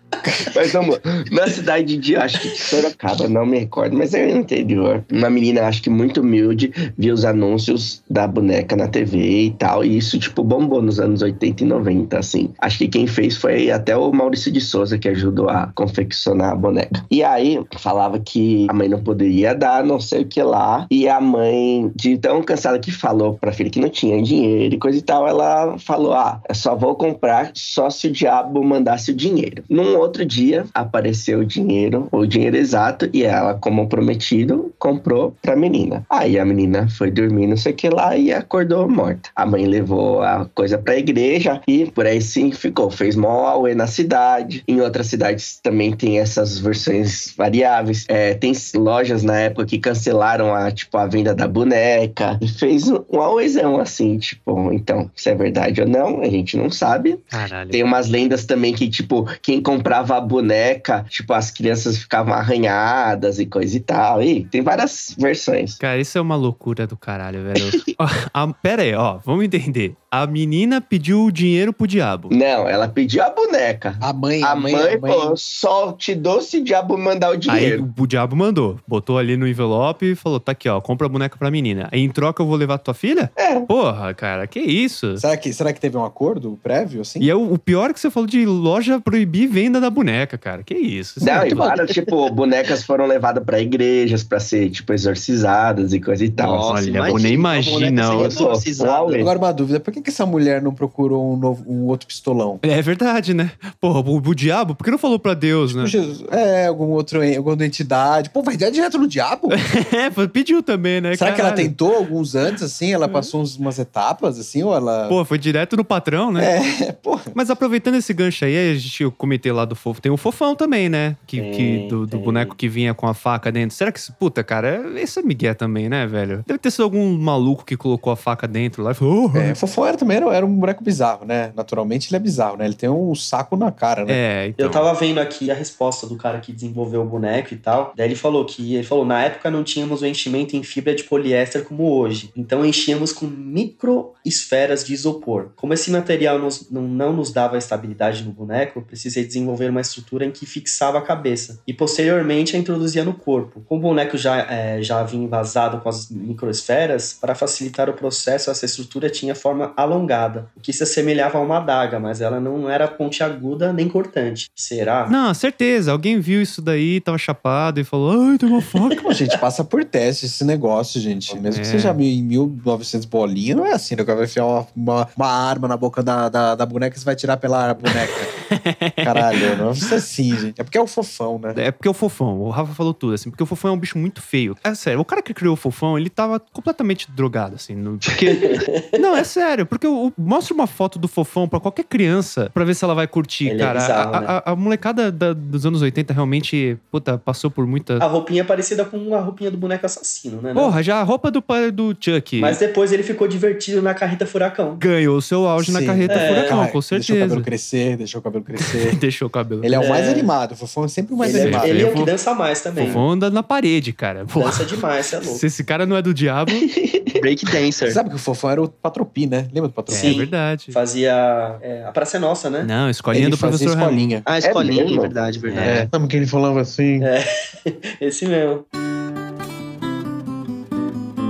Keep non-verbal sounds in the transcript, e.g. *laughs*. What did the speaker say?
Mas vamos, na cidade de, acho que de Sorocaba, não me recordo, mas é no interior. Uma menina, acho que muito humilde, viu os anúncios da boneca na TV e tal, e isso, tipo, bombou nos anos 80 e 90, assim. Acho que quem fez foi até o Maurício de Souza, que ajudou a confeccionar a boneca. E aí, falava que a mãe não poderia dar, não sei o que lá, e a mãe, de tão cansada que falou pra filha que não tinha dinheiro e coisa e tal, ela falou, ah, eu só vou comprar só se o diabo mandasse o dinheiro. Num outro dia, apareceu o dinheiro, o dinheiro exato, e ela, como prometido, comprou pra menina. Aí a menina foi dormir, não sei o que lá, e acordou morta. A mãe levou a coisa pra igreja e por aí sim ficou. Fez mó auê na cidade. Em outras cidades também tem essas versões variáveis. É, tem lojas na época que cancelaram a, tipo, a venda da boneca. E fez um um auêzão assim, tipo, então, se é verdade ou não, a gente não sabe. *laughs* Caralho. Tem umas lendas também que, tipo, quem comprava a boneca, tipo, as crianças ficavam arranhadas e coisa e tal. E tem várias versões. Cara, isso é uma loucura do caralho, velho. ó, a- pera aí, ó, vamos entender. A menina pediu o dinheiro pro diabo. Não, ela pediu a boneca. A mãe, A mãe, é falou: só te dou se o diabo mandar o Aí dinheiro. o, o diabo mandou, botou ali no envelope e falou: tá aqui, ó, compra a boneca pra menina. Aí em troca eu vou levar tua filha? É. Porra, cara, que isso? Será que, será que teve um acordo prévio, assim? E é o, o pior é que você falou de loja proibir venda da boneca, cara. Que isso? Isso é Não, e muito louco. várias, tipo, bonecas foram levadas pra igrejas pra ser, tipo, exorcizadas e coisa e tal. *laughs* Nossa, assim. olha, vou nem imaginar, ó. Exato. Agora uma dúvida, por que, que essa mulher não procurou um, novo, um outro pistolão? É verdade, né? Porra, o, o diabo, por que não falou pra Deus, né? Jesus, é, algum outro, alguma entidade. Pô, vai dar direto no diabo? *laughs* Tipo, É, pediu também, né? Será que ela Caralho. Uhum. tentou alguns antes, assim? Ela passou uns- umas etapas, assim? Ou ela... Pô, foi direto no patrão, né? É, pô. Mas aproveitando esse gancho aí, a gente, eu comentei lá do fofo, tem o fofão também, né? Que, Tem, que- do, do tem. boneco que vinha com a faca dentro. Será que isso, puta, cara, é- esse é migué também, né, velho? Deve ter sido algum maluco que colocou a faca dentro lá e falou. "Oh". É, o Fofão era também era, era um boneco bizarro, né? Naturalmente ele é bizarro, né? Ele tem um saco na cara, né? É, então. Eu tava vendo aqui a resposta do cara que desenvolveu o boneco e tal. Daí ele falou que ele falou: na época não tínhamos o enchimento em fibra de poliéster como hoje. Então enchíamos com microesferas de isopor. Como esse material nos- não, não nos dava estabilidade no boneco, eu precisei desenvolver uma estrutura em que fixava a cabeça. E posteriormente a introduzia no corpo. Como o boneco já, eh, já vinha envasado com as microesferas, para facilitar o processo, essa estrutura tinha forma alongada, o que se assemelhava a uma adaga, mas ela não era pontiaguda nem cortante. Será? Não, certeza. Alguém viu isso daí, tava chapado e falou: ai, tem uma faca. Pô, gente, passa por teste esse negócio, gente. Mesmo que É. seja mil- em 1900 bolinha, não é assim. Nunca vai enfiar uma, uma, uma arma na boca da, da, da boneca e você vai tirar pela boneca. *laughs* Caralho, não precisa assim, gente. É porque é o fofão, né? É porque o fofão, o Rafa falou tudo, assim, porque o fofão é um bicho muito feio. É sério, o cara que criou o fofão, ele tava completamente drogado, assim. no- *laughs* porque- não, é sério, porque o- o- mostra uma foto do fofão pra qualquer criança pra ver se ela vai curtir, Ele é cara. A- bizarro, a, né? a- a molecada da- dos anos 80 realmente, puta, passou por muita. A roupinha é parecida com a roupinha do boneco assassino, né? né? Porra, já a roupa do, pai do Chuck Mas depois ele ficou divertido na carreta furacão. ganhou seu auge na Sim. carreta É. furacão, com Deixou o certeza. *laughs* cabelo crescer, deixou o cabelo crescer. Deixou o cabelo. Ele é o mais É. animado, o fofão é sempre o mais Ele, é- animado. ele é o Eu que vou- dança mais também. Fofão anda na parede, cara. Porra, Dança demais, você *laughs* é louco. se esse cara não é do diabo, Break dancer. Sabe que o fofão era o Patropi, né? Lembra do Patropi? é Sim. verdade. Fazia é, a Praça é Nossa, né? Não, escolinha Ele do fazia professor Raimundo. escolinha. Ah, escolinha, É mesmo? verdade, verdade. É. Sabe que ele falava assim? É, Esse mesmo.